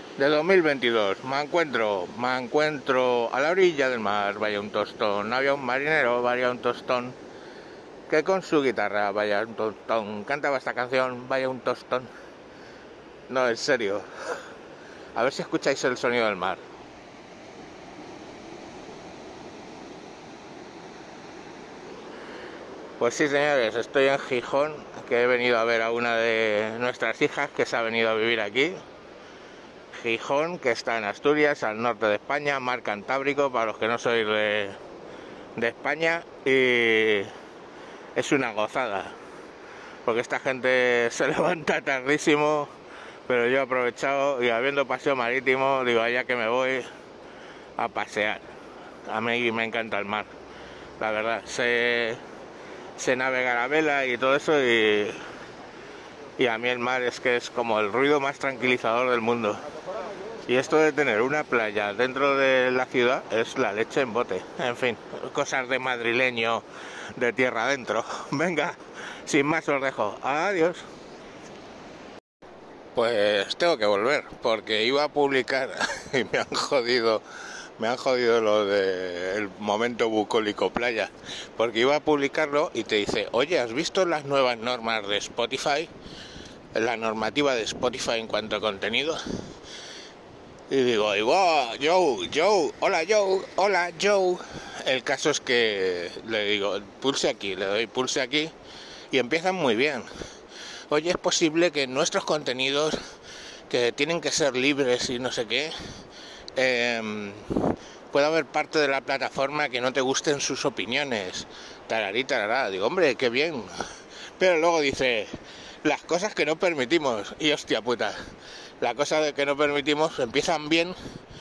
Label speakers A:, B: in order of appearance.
A: de 2022. Me encuentro, me encuentro a la orilla del mar, vaya un tostón. Había un marinero, vaya un tostón, que con su guitarra, vaya un tostón, cantaba esta canción, vaya un tostón. No, en serio. A ver si escucháis el sonido del mar. Pues sí, señores, estoy en Gijón, que he venido a ver a una de nuestras hijas que se ha venido a vivir aquí. Gijón, que está en Asturias, al norte de España, mar Cantábrico, para los que no sois de, de España, y es una gozada, porque esta gente se levanta tardísimo, pero yo he aprovechado y habiendo paseo marítimo, digo, allá que me voy a pasear. A mí me encanta el mar, la verdad. Se, se navega la vela y todo eso y, y a mí el mar es que es como el ruido más tranquilizador del mundo. Y esto de tener una playa dentro de la ciudad es la leche en bote. En fin, cosas de madrileño de tierra adentro. Venga, sin más os dejo. Adiós. Pues tengo que volver porque iba a publicar y me han jodido me han jodido lo del momento bucólico playa, porque iba a publicarlo y te dice, oye, ¿has visto las nuevas normas de Spotify? La normativa de Spotify en cuanto a contenido. Y digo, igual, Joe, Joe, hola Joe, hola Joe. El caso es que le digo, pulse aquí, le doy pulse aquí y empiezan muy bien. Oye, es posible que nuestros contenidos, que tienen que ser libres y no sé qué, eh, puede haber parte de la plataforma que no te gusten sus opiniones. Tararí, tarará. Digo, hombre, qué bien. Pero luego dice, las cosas que no permitimos. Y hostia puta, las cosas que no permitimos empiezan bien,